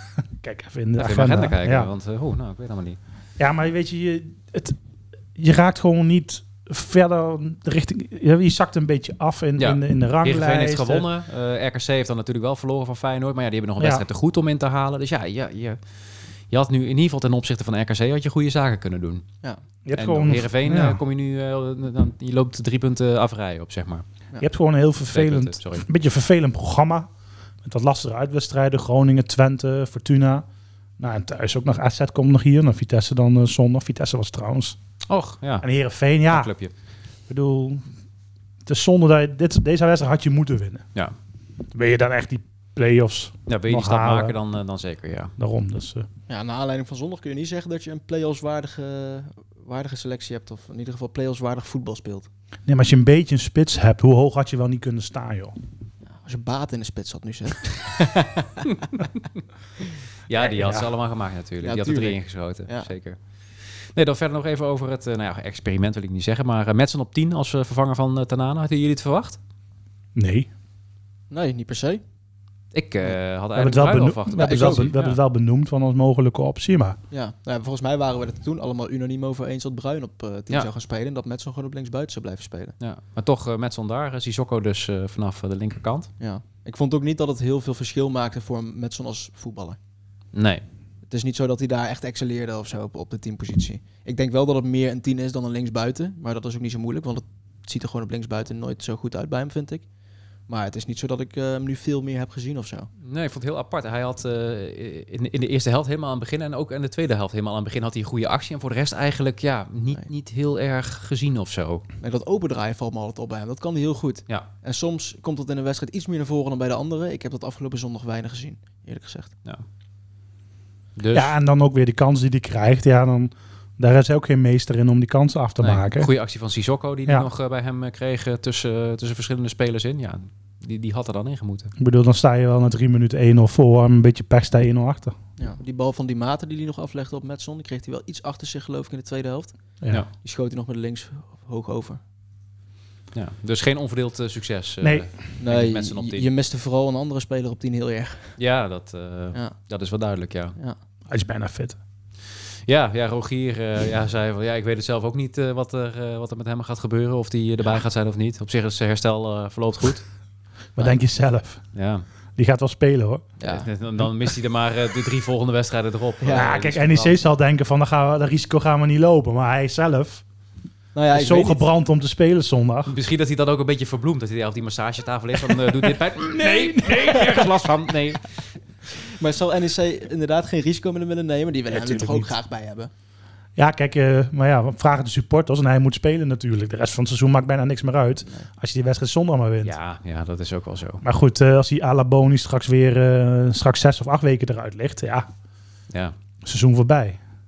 Kijk even in de Even in mijn agenda. agenda kijken, ja. want eh, oh, nou, ik weet het allemaal niet. ja, maar weet je, je, het, je raakt gewoon niet verder richting. Je, je zakt een beetje af in, Ja. in, de- in de ranglijst. Heerenveen heeft gewonnen. Eh, RKC heeft dan natuurlijk wel verloren van Feyenoord. Maar ja, die hebben nog een Ja. wedstrijd te goed om in te halen. Dus ja, ja, je, je had nu in ieder geval ten opzichte van RKC had je goede zaken kunnen doen. Je hebt, en gewoon, op Heerenveen ja. eh, kom je nu, eh, dan, je loopt drie punten afrijen op, zeg maar. je hebt gewoon een heel Twee vervelend, punten, sorry. een beetje vervelend programma. Met wat lastige uitwedstrijden. Groningen, Twente, Fortuna. Nou, en thuis ook nog AZ komt nog hier. Dan Vitesse dan eh, zondag. Vitesse was trouwens. Och, ja. En Heerenveen, ja. Een clubje. Ik bedoel, Het is zonde dat je, dit, deze wedstrijd had je moeten winnen. Ja. Wil je dan echt die play-offs Ja, wil je die Nog stap halen. maken, dan, eh, dan zeker, ja. daarom? Dus, eh, Ja, naar aanleiding van zondag kun je niet zeggen dat je een play-offs waardige, waardige selectie hebt. Of in ieder geval play-offs waardig voetbal speelt. nee, maar als je een beetje een spits hebt, hoe hoog had je wel niet kunnen staan, joh? Als je baat in de spits had nu zeg. Ja, die had ze Ja. allemaal gemaakt natuurlijk. Ja, die had er drie tuurlijk. ingeschoten, Ja. zeker. Nee, dan verder nog even over het eh, nou ja, experiment, wil ik niet zeggen. Maar eh, Madsen op 10 als eh, vervanger van eh, Tanana. Hadden jullie het verwacht? Nee. Nee, niet per se. Ik eh, had We hebben het eigenlijk wel, Bruin beno- wel we verwacht. hebben het wel, be- we hebben het wel benoemd van als mogelijke optie, maar Ja. Nou ja, volgens mij waren we het er toen allemaal unaniem over eens dat Bruin op eh team Ja. zou gaan spelen. En dat Metson gewoon op linksbuiten zou blijven spelen. Ja, maar toch eh, Madsen daar. eh, Sissoko dus eh, vanaf eh, de linkerkant. Ja. Ik vond ook niet dat het heel veel verschil maakte voor Metson als voetballer. Nee. Het is niet zo dat hij daar echt excelleerde of zo op, op de teampositie. Ik denk wel dat het meer een 10 is dan een linksbuiten. Maar dat is ook niet zo moeilijk, want het ziet er gewoon op linksbuiten nooit zo goed uit bij hem, vind ik. Maar het is niet zo dat ik eh, hem nu veel meer heb gezien of zo. Nee, ik vond het heel apart. Hij had eh, in, in de eerste helft helemaal aan het begin en ook in de tweede helft helemaal aan het begin had hij een goede actie. En voor de rest eigenlijk ja, niet, Nee. niet heel erg gezien of zo. En dat opendraaien valt me altijd op bij hem. Dat kan hij heel goed. Ja. En soms komt dat in een wedstrijd iets meer naar voren dan bij de anderen. Ik heb dat afgelopen zondag weinig gezien, eerlijk gezegd. Dus ja, en dan ook weer de kans die hij krijgt, ja, dan daar is hij ook geen meester in om die kansen af te nee, maken. goede actie van Sissoko die hij Ja. nog eh, bij hem eh, kreeg eh, tussen, tussen verschillende spelers in. Ja, die, die had er dan in gemoeten. Ik bedoel, dan sta je wel na drie minuten 1-0 voor en een beetje pech sta je 1-0 achter. Ja. Die bal van die maten die hij nog aflegde op Metson, die kreeg hij wel iets achter zich geloof ik in de tweede helft. Ja. Ja. Die schoot hij nog met links hoog over. Ja, dus geen onverdeeld eh, succes. eh. Nee. denk Nee, dat Madsen op je, 10. je miste vooral een andere speler op 10 heel erg. Ja, dat, eh, Ja. dat is wel duidelijk, ja. Ja. Hij is bijna fit. Ja, ja Rogier eh, ja, zei van ja, ik weet het zelf ook niet eh, wat, er, eh, wat er met hem gaat gebeuren. Of die erbij gaat zijn of niet. Op zich is zijn herstel eh, verloopt goed. Wat denk je zelf? Ja. Die gaat wel spelen hoor. Ja. Eh, Dan, dan mist hij er maar eh, de drie volgende wedstrijden erop. Ja, E Eh, Ja, dus kijk, NEC zal denken van, dan gaan we, dat risico gaan we niet lopen. Maar hij zelf Nou ja, is ik zo weet niet. gebrand om te spelen zondag. Misschien dat hij dat ook een beetje verbloemt. Dat hij daar op die massagetafel is. Dan eh, doet dit pijn. Nee, nee, ergens last van. Nee. Maar zal NEC inderdaad geen risico met hem willen nemen? Die willen Ja, hem er toch ook tuurlijk graag bij hebben. Ja, kijk, eh, maar ja, vragen de supporters en hij moet spelen natuurlijk. De rest van het seizoen maakt bijna niks meer uit als je die wedstrijd zondag maar wint. Ja, ja, dat is ook wel zo. Maar goed, eh, als die Alaboni straks weer eh, straks zes of acht weken eruit ligt, ja, Ja. seizoen voorbij.